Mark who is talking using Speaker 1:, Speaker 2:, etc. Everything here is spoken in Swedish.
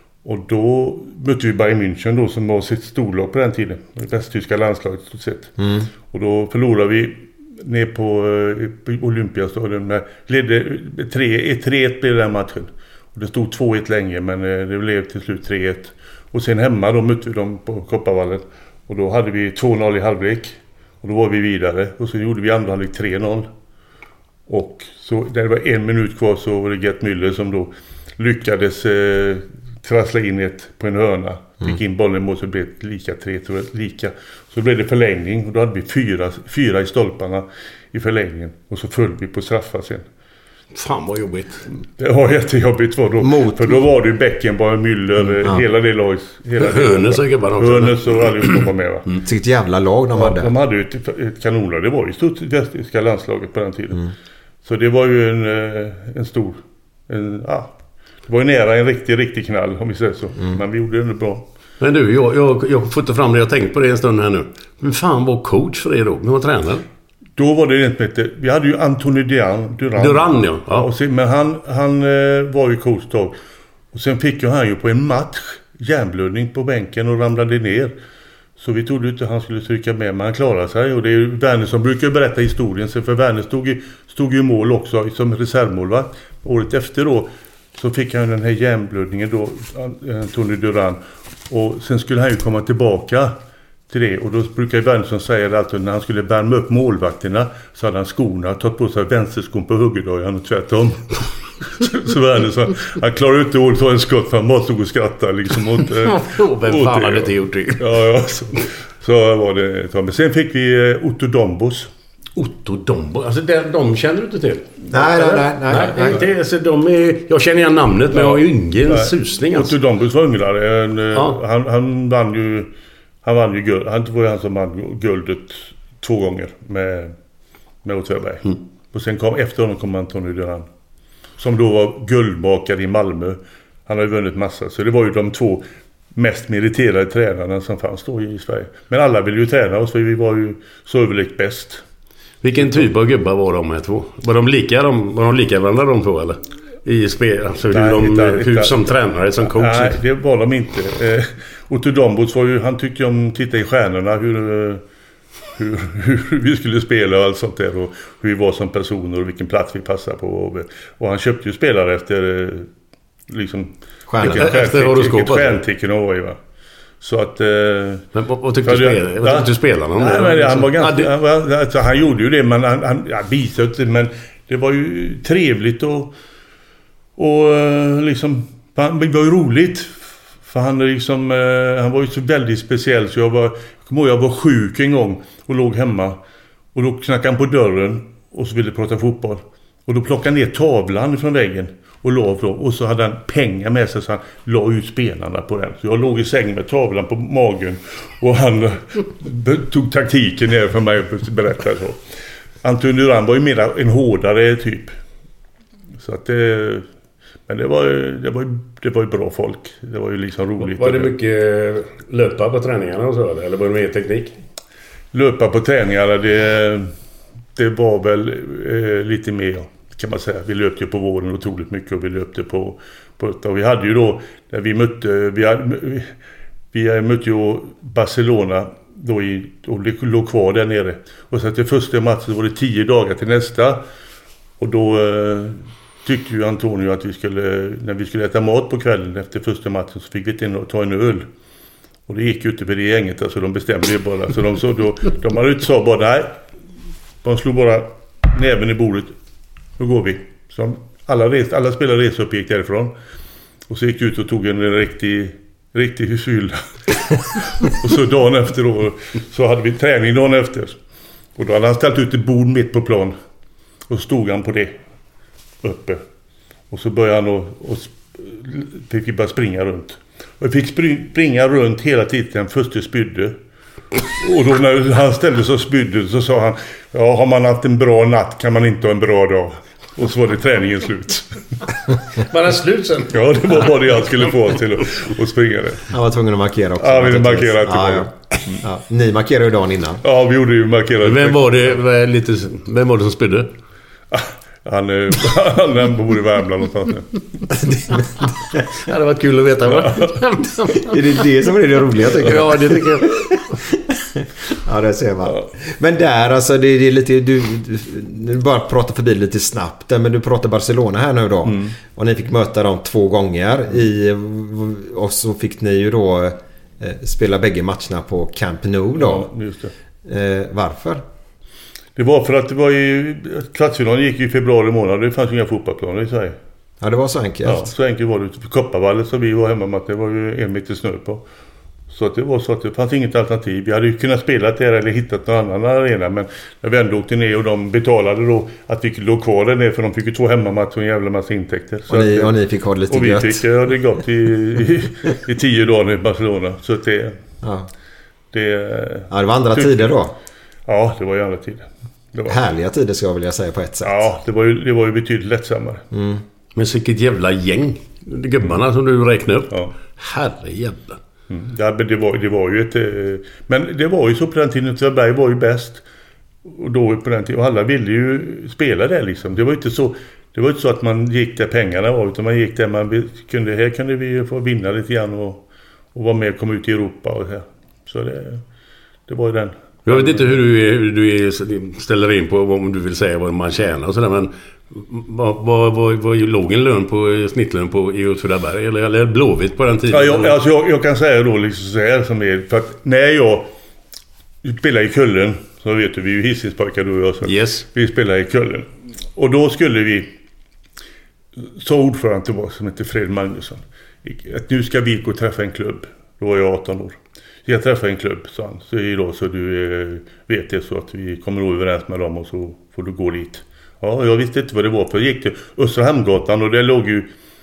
Speaker 1: Och då mötte vi Bayern München då som var sitt storlag på den tiden. Det västtyska landslaget stort sett. Mm. Och då förlorade vi ner på, eh, på Olympiastadion. Ledde 3-1 blev den matchen. Och det stod 2-1 länge men eh, det blev till slut 3-1. Och sen hemma då mötte vi dem på Kopparvallen. Och då hade vi 2-0 i halvlek. Och då var vi vidare. Och så gjorde vi andra halvlek 3-0. Och så när det var en minut kvar så var det Gert Müller som då lyckades eh, trassla in ett på en hörna. Fick mm. in bollen mål så det blev lika tre, lika. Så blev det förlängning och då hade vi fyra, fyra i stolparna i förlängningen. Och så föll vi på straffar sen.
Speaker 2: Fan vad jobbigt.
Speaker 1: Det var jättejobbigt var då. Mot, för då var det ju Beckenbauer, Müller, mm, ja. hela det laget.
Speaker 2: Hörnes och gubbarna också.
Speaker 1: Hörnes och allihopa var med va.
Speaker 3: Mm. Vilket jävla lag de
Speaker 1: ja,
Speaker 3: hade.
Speaker 1: De hade ju ett, ett kanonlag. Det var ju stort västtyska landslaget på den tiden. Mm. Så det var ju en, eh, en stor... En, ja, det var ju nära en riktig, riktig knall om vi säger så. Mm. Men vi gjorde det bra.
Speaker 2: Men du, jag, jag, jag får inte fram det. Jag har tänkt på det en stund här nu. Vem fan var coach för er då? Vem var tränare?
Speaker 1: Då var det en som hette... Vi hade ju Anthony Duran.
Speaker 2: Duran, Duran ja. ja.
Speaker 1: Och sen, men han, han eh, var ju coach då. Och sen fick ju han ju på en match hjärnblödning på bänken och ramlade ner. Så vi trodde inte han skulle stryka med, men han klarade sig. Och det är ju Werner som brukar berätta historien. För Werner stod ju i mål också som reservmålvakt. Året efter då så fick han den här hjärnblödningen då, Anthony Duran. Och sen skulle han ju komma tillbaka till det. Och då brukar Wernersson säga att när han skulle värma upp målvakterna så hade han skorna, tagit på sig vänsterskon på högerdojan och tvärtom. så Wernersson, han klarade inte att ta en skott för han bara stod och skrattade liksom åt,
Speaker 2: åt Vem fan hade inte gjort det?
Speaker 1: Ja, ja. Så, så var det. Men sen fick vi eh, Otto Dombos.
Speaker 2: Otto Dombo. Alltså de, de känner du inte till?
Speaker 3: Nej, nej, nej. nej, nej.
Speaker 2: Det, alltså, de är, jag känner igen namnet men jag har ju ingen nej. susning.
Speaker 1: Alltså. Otto Dombos var ungrare. Eh, ja. Han, han vann ju han vann ju guld. Han var ju han som vann guldet två gånger med, med Åtvidaberg. Mm. Och sen kom, efter honom kom Antoni Duran. Som då var guldmakare i Malmö. Han har ju vunnit massa. Så det var ju de två mest meriterade tränarna som fanns då i Sverige. Men alla ville ju träna oss för vi var ju så överlegt bäst.
Speaker 2: Vilken typ av gubbar var de här två? Var de lika, de, var de lika varandra de två eller? I spel, alltså hur, de, inte, hur inte, som tränare, som coach?
Speaker 1: Nej, det var de inte. Eh, Otto Dombos var ju, han tyckte om att titta i stjärnorna hur, eh, hur, hur, vi skulle spela och allt sånt där. Och hur vi var som personer och vilken plats vi passade på. Och, och han köpte ju spelare efter eh, liksom...
Speaker 2: Stjärnor? Efter horoskopet? Vilket
Speaker 1: stjärntecken det var i va. Så att... Eh,
Speaker 2: men vad, tyckte du, spel, vad tyckte du spelarna om
Speaker 1: det? Nej, han var ganska... Han, alltså, han gjorde ju det men han... han ja, visade inte men det var ju trevligt och, och eh, liksom, det var ju roligt. För han, liksom, eh, han var ju så väldigt speciell så jag var, jag kommer ihåg jag var sjuk en gång och låg hemma. Och då knackade han på dörren och så ville prata fotboll. Och då plockade han ner tavlan från väggen och la på. Och så hade han pengar med sig så han la ut spelarna på den. Så jag låg i sängen med tavlan på magen. Och han eh, tog taktiken ner för mig och berättade så. Anton Duran var ju mer en hårdare typ. Så att det... Men det var, det, var, ju- det var ju bra folk. Det var ju liksom roligt.
Speaker 2: Var det mycket löpa på träningarna och så eller? Eller var det mer teknik?
Speaker 1: Löpa på träningarna, det, det var väl eh, lite mer kan man säga. Vi löpte ju på våren otroligt mycket och vi löpte på... på och vi hade ju då, när vi mötte... Vi, hade, vi, vi mötte ju Barcelona då i, och låg kvar där nere. Och så till första matchen så var det tio dagar till nästa. Och då eh, tyckte ju Antonio att vi skulle, när vi skulle äta mat på kvällen efter första matchen så fick vi inte ta en öl. Och det gick ju inte för det gänget, alltså de bestämde ju bara. Så de, så då, de hade inte sa bara nej. De slog bara näven i bordet. Då går vi. Så alla, res, alla spelare reste och gick därifrån. Och så gick jag ut och tog en riktig, riktig fylla. och så dagen efter då så hade vi träning dagen efter. Och då hade han ställt ut ett bord mitt på plan. Och stod han på det. Uppe. Och så började han och, och fick vi bara springa runt. Och jag fick springa runt hela tiden först jag spydde. Och då när han ställde sig och spydde så sa han Ja, har man haft en bra natt kan man inte ha en bra dag. Och så var det träningen slut.
Speaker 2: Var den slut sen?
Speaker 1: Ja, det var bara det han skulle få till att, att springa det.
Speaker 3: Han var tvungen att markera också.
Speaker 1: Ja, vi ville markera att det
Speaker 3: ja,
Speaker 1: var-
Speaker 3: ja. ja. Ni markerade ju dagen innan.
Speaker 1: Ja, vi gjorde ju markerat.
Speaker 2: Vem var det, lite, vem var det som spydde?
Speaker 1: Han, eh, han, bor i Värmland någonstans nu.
Speaker 2: Det hade varit kul att veta. Va?
Speaker 3: Är det det som är det roliga tycker jag?
Speaker 2: ja, det tycker jag.
Speaker 3: Ja, det ser man. Men där alltså, det, är lite... Du, du, du bara pratar förbi lite snabbt men du pratar Barcelona här nu då.
Speaker 1: Mm.
Speaker 3: Och ni fick möta dem två gånger. I, och så fick ni ju då eh, spela bägge matcherna på Camp Nou då.
Speaker 1: Ja, just det.
Speaker 3: Eh, varför?
Speaker 1: Det var för att det var ju... Kvartsfinalen gick ju i februari månad. Det fanns ju inga fotbollsplaner i Sverige.
Speaker 3: Ja, det var så enkelt.
Speaker 1: Ja, så enkelt var det. Kopparvallet som vi var hemma med, det var ju en meter snö på. Så att det var så att det fanns inget alternativ. Vi hade ju kunnat spela där eller hittat någon annan arena. Men när vi ändå åkte ner och de betalade då att vi låg kvar där nere. För de fick ju två hemmamatcher och en jävla massa intäkter. Så
Speaker 3: Och ni,
Speaker 1: att,
Speaker 3: och ni fick ha det lite
Speaker 1: och vi
Speaker 3: gött.
Speaker 1: fick ja, det gott i, i, i tio dagar i Barcelona. Så att det...
Speaker 3: Ja.
Speaker 1: det
Speaker 3: ja, det var andra
Speaker 1: Tycker-
Speaker 3: tider då.
Speaker 1: ja, det var ju andra tider. Var,
Speaker 3: Härliga tider ska jag vilja säga på ett sätt.
Speaker 1: ja, det var, ju, det var ju betydligt lättsammare.
Speaker 2: Men vilket jävla gäng. Gubbarna som du räknade upp.
Speaker 1: Ja.
Speaker 2: Herrejävlar.
Speaker 1: Ja, men det var, det var ju ett... eh, Men det var ju så på den tiden. Åtvidaberg var ju bäst. Och då på den tiden. Och alla ville ju spela där liksom. Det var ju inte så... Det var inte så att man gick där pengarna var. Utan man gick där man kunde... Här kunde vi ju få vinna lite grann och, och vara med och komma ut i Europa och så här. Så det... Det var ju den.
Speaker 2: Jag vet inte hur du, hur du ställer in på om du vill säga vad man tjänar och sådär men... Vad, vad, vad, vad låg en lön på snittlön på i Åtvidaberg? Eller, eller Blåvitt på den tiden?
Speaker 1: Ja, jag, alltså jag, jag kan säga då liksom så här som är... För att när jag spelade i Kullen. Så vet du, vi är ju Hisingspojkar du och jag. Så
Speaker 2: Yes.
Speaker 1: Vi spelade i Kullen. Och då skulle vi... Så ordförande till oss som heter Fred Magnusson. Att nu ska vi gå och träffa en klubb. Då var jag 18 år. Jag träffar en klubb, sa han. Så idag så du eh, vet det så att vi kommer överens med dem och så får du gå dit. Ja, jag visste inte vad det var för. Jag gick till Östra Hamngatan och där låg ju...